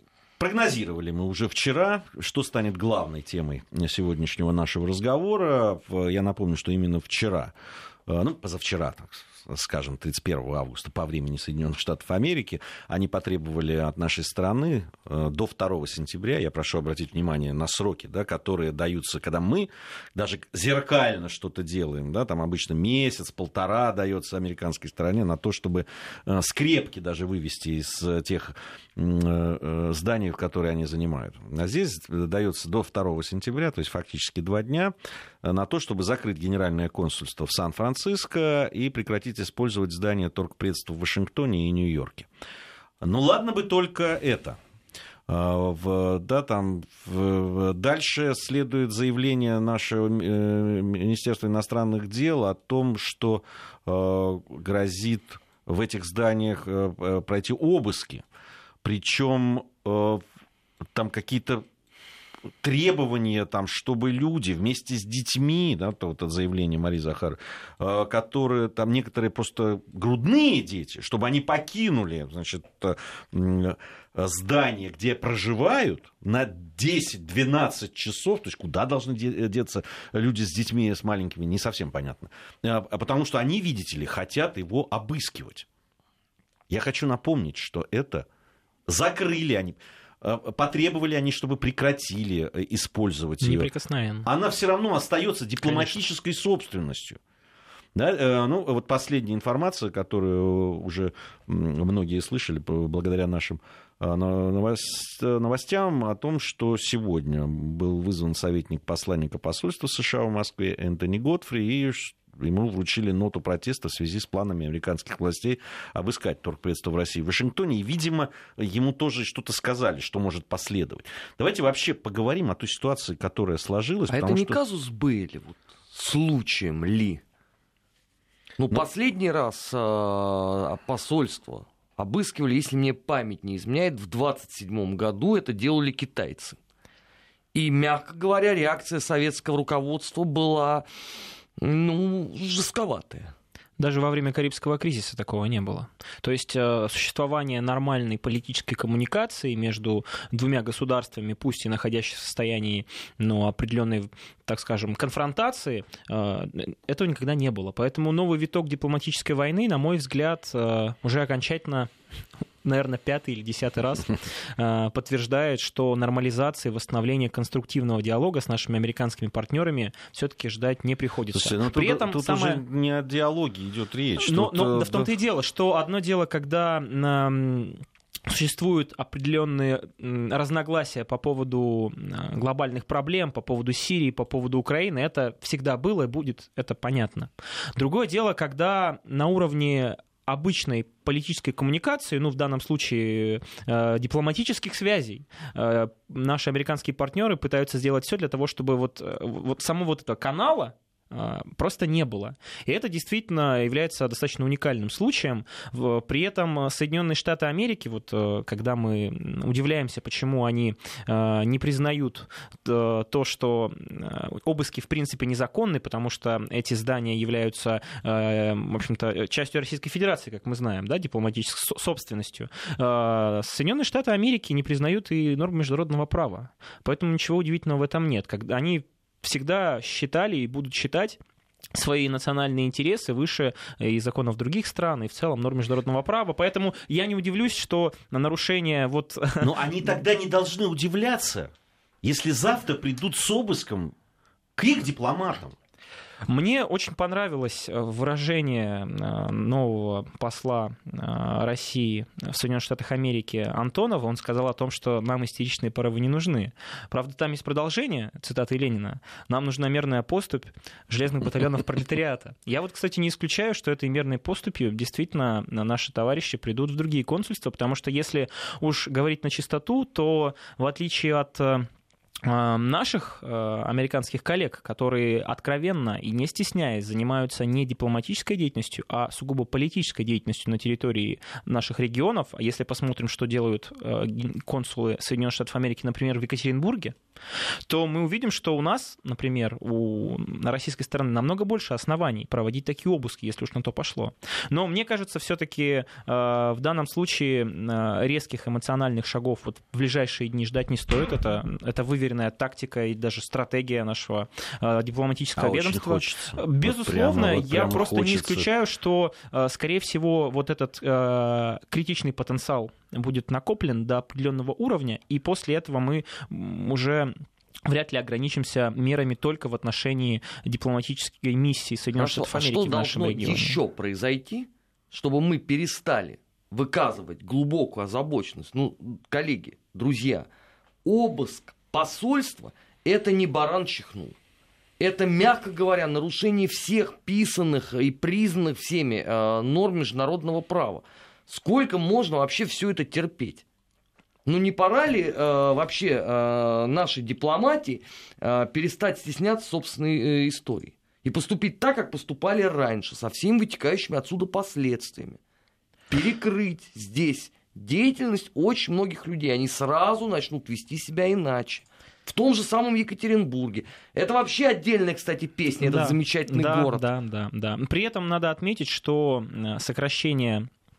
Прогнозировали мы уже вчера, что станет главной темой сегодняшнего нашего разговора. Я напомню, что именно вчера, э, ну, позавчера, так скажем, 31 августа по времени Соединенных Штатов Америки, они потребовали от нашей страны э, до 2 сентября, я прошу обратить внимание на сроки, да, которые даются, когда мы даже зеркально что-то делаем, да, там обычно месяц, полтора дается американской стороне на то, чтобы э, скрепки даже вывести из тех э, зданий, в которые они занимают. А здесь дается до 2 сентября, то есть фактически два дня, на то, чтобы закрыть генеральное консульство в Сан-Франциско и прекратить использовать здание торгпредств в Вашингтоне и Нью-Йорке. Ну ладно бы только это. А, в, да, там, в, дальше следует заявление нашего э, Министерства иностранных дел о том, что э, грозит в этих зданиях э, пройти обыски. Причем там какие-то требования, там, чтобы люди вместе с детьми, да, то вот это заявление Марии Захар, э, которые там некоторые просто грудные дети, чтобы они покинули, значит, э, здание, где проживают, на 10-12 часов, то есть куда должны деться люди с детьми, с маленькими, не совсем понятно. А потому что они, видите ли, хотят его обыскивать. Я хочу напомнить, что это закрыли они. Э, потребовали они, чтобы прекратили э, использовать ее. Неприкосновенно. Она все равно остается дипломатической Конечно. собственностью. Да, э, ну, вот последняя информация, которую уже многие слышали благодаря нашим новостям о том, что сегодня был вызван советник посланника посольства США в Москве Энтони Готфри, и ему вручили ноту протеста в связи с планами американских властей обыскать торгпредство в России в Вашингтоне. И, видимо, ему тоже что-то сказали, что может последовать. Давайте вообще поговорим о той ситуации, которая сложилась. А это не что... казус были, вот, случаем ли? Ну, ну, последний раз э, посольство обыскивали, если мне память не изменяет, в 27 году это делали китайцы. И, мягко говоря, реакция советского руководства была ну, жестковатые. Даже во время Карибского кризиса такого не было. То есть э, существование нормальной политической коммуникации между двумя государствами, пусть и находящихся в состоянии ну, определенной, так скажем, конфронтации, э, этого никогда не было. Поэтому новый виток дипломатической войны, на мой взгляд, э, уже окончательно наверное, пятый или десятый раз э, подтверждает, что нормализации, восстановления конструктивного диалога с нашими американскими партнерами все-таки ждать не приходится. Слушайте, ну, При тут, этом тут самое... уже не о диалоге идет речь. Но, тут, но да в том-то и дело, что одно дело, когда существуют определенные разногласия по поводу глобальных проблем, по поводу Сирии, по поводу Украины. Это всегда было и будет, это понятно. Другое дело, когда на уровне обычной политической коммуникации, ну, в данном случае э, дипломатических связей, э, наши американские партнеры пытаются сделать все для того, чтобы вот, э, вот само вот этого канала, просто не было. И это действительно является достаточно уникальным случаем. При этом Соединенные Штаты Америки, вот э, когда мы удивляемся, почему они э, не признают э, то, что обыски в принципе незаконны, потому что эти здания являются, в общем-то, частью Российской Федерации, как мы знаем, да, дипломатической собственностью. Соединенные Штаты Америки не признают и нормы международного права. Поэтому ничего удивительного в этом нет. Когда они всегда считали и будут считать свои национальные интересы выше и законов других стран, и в целом норм международного права. Поэтому я не удивлюсь, что на нарушение вот... Но они тогда не должны удивляться, если завтра придут с обыском к их дипломатам. Мне очень понравилось э, выражение э, нового посла э, России в Соединенных Штатах Америки Антонова. Он сказал о том, что нам истеричные порывы не нужны. Правда, там есть продолжение, цитаты Ленина. Нам нужна мерная поступь железных батальонов пролетариата. Я вот, кстати, не исключаю, что этой мерной поступью действительно наши товарищи придут в другие консульства, потому что если уж говорить на чистоту, то в отличие от наших э, американских коллег, которые откровенно и не стесняясь занимаются не дипломатической деятельностью, а сугубо политической деятельностью на территории наших регионов. А если посмотрим, что делают консулы Соединенных Штатов Америки, например, в Екатеринбурге, то мы увидим, что у нас, например, у, на российской стороны намного больше оснований проводить такие обыски, если уж на то пошло. Но мне кажется, все-таки в данном случае резких эмоциональных шагов вот в ближайшие дни ждать не стоит. Это, это выверенная тактика и даже стратегия нашего э, дипломатического а ведомства. Безусловно, вот прямо, я просто хочется. не исключаю, что, э, скорее всего, вот этот э, критичный потенциал будет накоплен до определенного уровня, и после этого мы уже вряд ли ограничимся мерами только в отношении дипломатической миссии Соединенных Хорошо, Штатов Америки а что в нашем регионе. еще произойти, чтобы мы перестали выказывать глубокую озабоченность? Ну, коллеги, друзья, обыск посольство – это не баран чихнул. Это, мягко говоря, нарушение всех писанных и признанных всеми э, норм международного права. Сколько можно вообще все это терпеть? Ну не пора ли э, вообще э, нашей дипломатии э, перестать стесняться собственной э, истории и поступить так, как поступали раньше, со всеми вытекающими отсюда последствиями? Перекрыть здесь деятельность очень многих людей. Они сразу начнут вести себя иначе. В том же самом Екатеринбурге. Это вообще отдельная, кстати, песня, да, этот замечательный да, город. Да, да, да. При этом надо отметить, что э, сокращение